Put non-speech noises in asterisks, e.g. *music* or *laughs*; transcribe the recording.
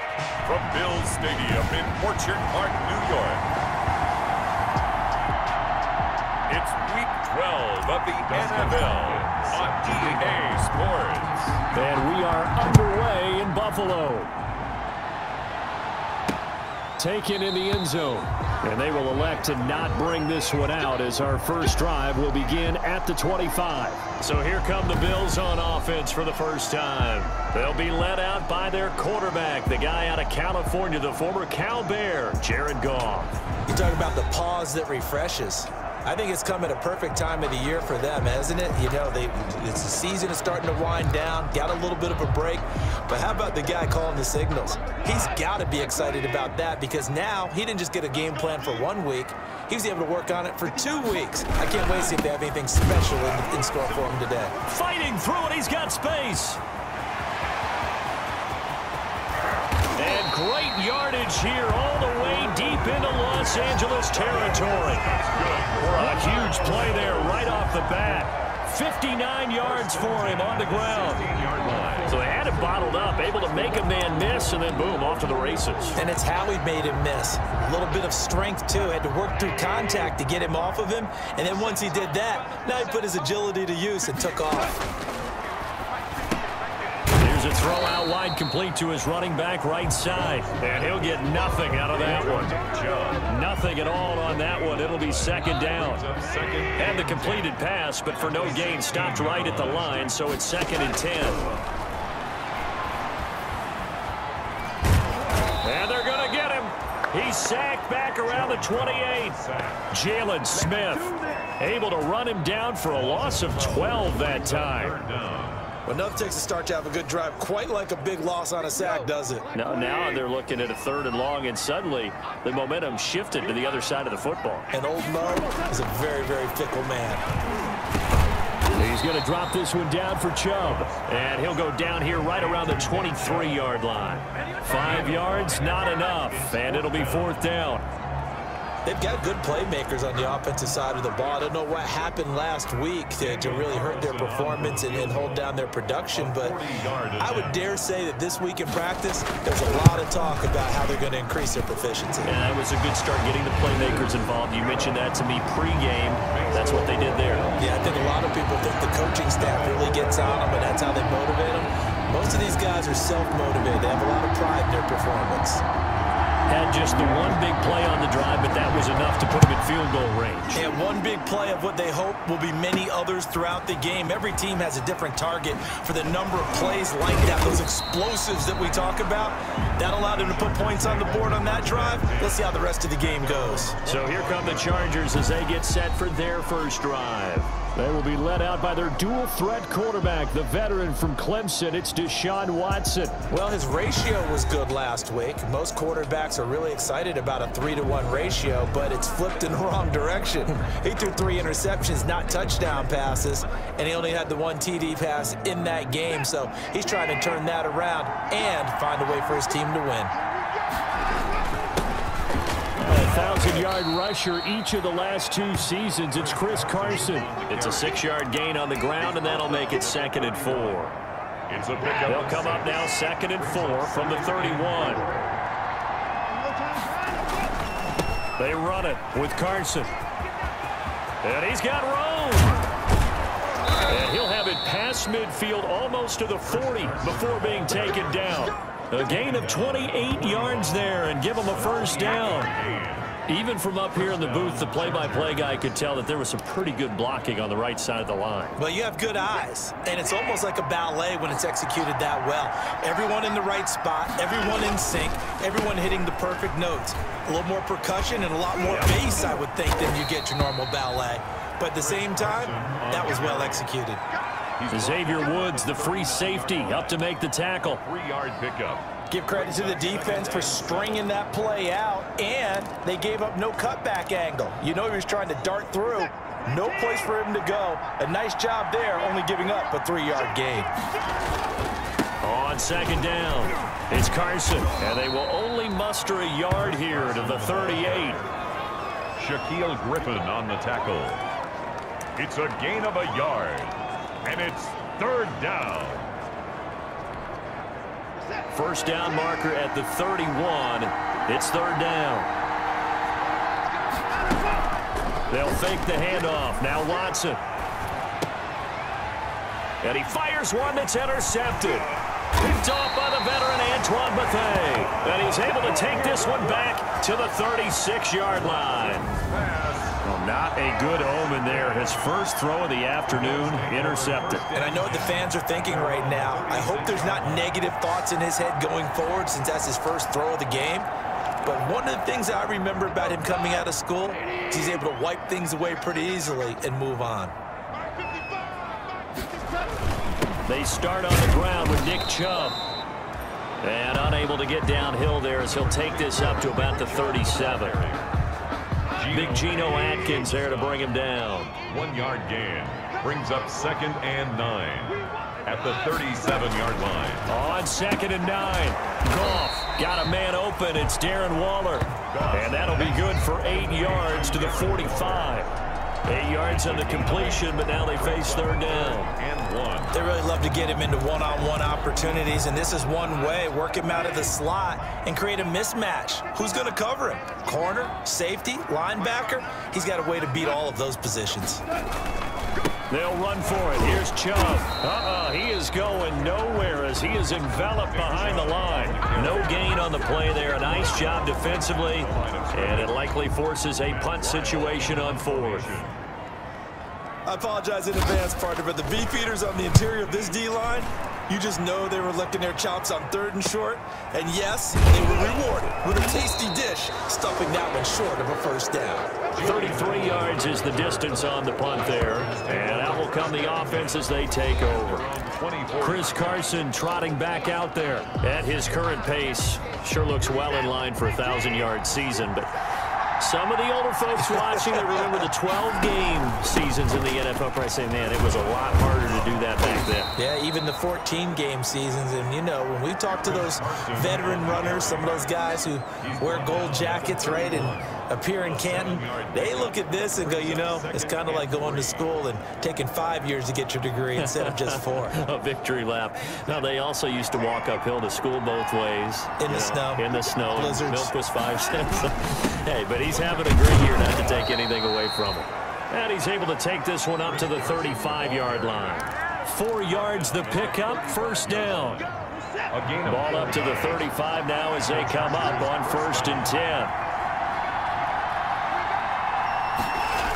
From Bills Stadium in Orchard Park, New York. It's Week 12 of the NFL on EA Sports. And we are underway in Buffalo. Taken in the end zone. And they will elect to not bring this one out as our first drive will begin at the 25. So here come the Bills on offense for the first time. They'll be led out by their quarterback, the guy out of California, the former Cal Bear, Jared Goff. You talk about the pause that refreshes. I think it's come at a perfect time of the year for them, hasn't it? You know, they, it's the season is starting to wind down, got a little bit of a break. But how about the guy calling the signals? He's got to be excited about that because now he didn't just get a game plan for one week. He was able to work on it for two weeks. I can't wait to see if they have anything special in, in store for him today. Fighting through it, he's got space. And great yardage here all the way deep into Los Angeles territory. A huge play there right off the bat. 59 yards for him on the ground. So they had it bottled up, able to make a man miss, and then boom, off to the races. And it's how he made him miss. A little bit of strength, too. Had to work through contact to get him off of him. And then once he did that, now he put his agility to use and took off. Here's a throw out wide complete to his running back right side. And he'll get nothing out of that one. Nothing at all on that one. It'll be second down. And the completed pass, but for no gain, stopped right at the line, so it's second and ten. He's sacked back around the 28. Jalen Smith able to run him down for a loss of 12 that time. Well, nothing takes a start to have a good drive quite like a big loss on a sack, does it? Now, now they're looking at a third and long, and suddenly the momentum shifted to the other side of the football. And old Mo is a very, very fickle man. He's going to drop this one down for Chubb. And he'll go down here right around the 23-yard line. Five yards, not enough. And it'll be fourth down. They've got good playmakers on the offensive side of the ball. I don't know what happened last week to, to really hurt their performance and, and, hold down their production, but I would dare say that this week in practice, there's a lot of talk about how they're going to increase their proficiency. And that was a good start getting the playmakers involved. You mentioned that to me pregame. That's what they did there. Yeah, I think a lot of people think the coaching staff really gets on them, and that's how they motivate them. Most of these guys are self-motivated. They have a lot of pride in their performance. Had just the one big play on the drive, but that was enough to put him in field goal range. And one big play of what they hope will be many others throughout the game. Every team has a different target for the number of plays like that, those explosives that we talk about. That allowed him to put points on the board on that drive. Let's see how the rest of the game goes. So here come the Chargers as they get set for their first drive. They will be led out by their dual-threat quarterback, the veteran from Clemson. It's Deshaun Watson. Well, his ratio was good last week. Most quarterbacks are really excited about a 3-to-1 ratio, but it's flipped in the *laughs* wrong direction. He threw three interceptions, not touchdown passes, and he only had the one TD pass in that game, so he's trying to turn that around and find a way for his team to win. A thousand-yard rusher each of the last two seasons. It's Chris Carson. It's a six-yard gain on the ground, and that'll make it second and four. They'll come up now second and four from the 31. They run it with Carson. And he's got room. And he'll have it past midfield almost to the 40 before being taken down. A gain of 28 yards there and give him a first down. Even from up here in the booth, the play-by-play -play guy could tell that there was some pretty good blocking on the right side of the line. Well, you have good eyes, and it's almost like a ballet when it's executed that well. Everyone in the right spot, everyone in sync, everyone hitting the perfect notes. A little more percussion and a lot more bass, I would think, than you get your normal ballet. But at the same time, that was well executed. Xavier Woods, the free safety, up to make the tackle. Three-yard pickup. Give credit to the defense for stringing that play out, and they gave up no cutback angle. You know he was trying to dart through. No place for him to go. A nice job there, only giving up a three-yard gain. On second down, it's Carson, and they will only muster a yard here to the 38. Shaquill Griffin on the tackle. It's a gain of a yard, and it's third down. First down marker at the 31. It's third down. They'll fake the handoff. Now Watson. And he fires one that's intercepted. Picked off by the veteran Antoine Bethea. And he's able to take this one back to the 36-yard line. Not a good omen there. His first throw of the afternoon intercepted. And I know what the fans are thinking right now. I hope there's not negative thoughts in his head going forward since that's his first throw of the game. But one of the things I remember about him coming out of school is he's able to wipe things away pretty easily and move on. They start on the ground with Nick Chubb. And unable to get downhill there as he'll take this up to about the 37. Big Geno Atkins there to bring him down. One yard gain brings up second and nine at the 37-yard line. On second and nine. Goff got a man open. It's Darren Waller. And that'll be good for eight yards to the 45. Eight yards on the completion, but now they face third down. And one. They really love to get him into one-on-one -on -one opportunities, and this is one way. Work him out of the slot and create a mismatch. Who's going to cover him? Corner, safety, linebacker? He's got a way to beat all of those positions. They'll run for it. Here's Chubb. Uh-uh, he is going nowhere as he is enveloped behind the line. No gain on the play there. A nice job defensively, and it likely forces a punt situation on fourth. I apologize in advance, partner, but the beefeaters on the interior of this D-line, you just know they were licking their chops on third and short. And yes, they were rewarded with a tasty dish, stuffing that one short of a first down. 33 yards is the distance on the punt there. And come the offense as they take over. Chris Carson trotting back out there at his current pace. Sure looks well in line for a 1,000-yard season, but some of the older folks watching that remember the 12-game seasons in the NFL probably say, man, it was a lot harder to do that back then. Yeah, even the 14-game seasons. And, you know, when we talk to those veteran runners, some of those guys who wear gold jackets, right, and appear in Canton, they look at this and go, you know, it's kind of like going to school and taking five years to get your degree instead of just four. *laughs* a victory lap. Now, they also used to walk uphill to school both ways. In the know, snow. In the snow. Blizzards. Milk was five cents. *laughs* hey, but he's having a great year not to take anything away from him. And he's able to take this one up to the 35-yard line. Four yards the pickup, first down. Ball up to the 35 now as they come up on first and 10.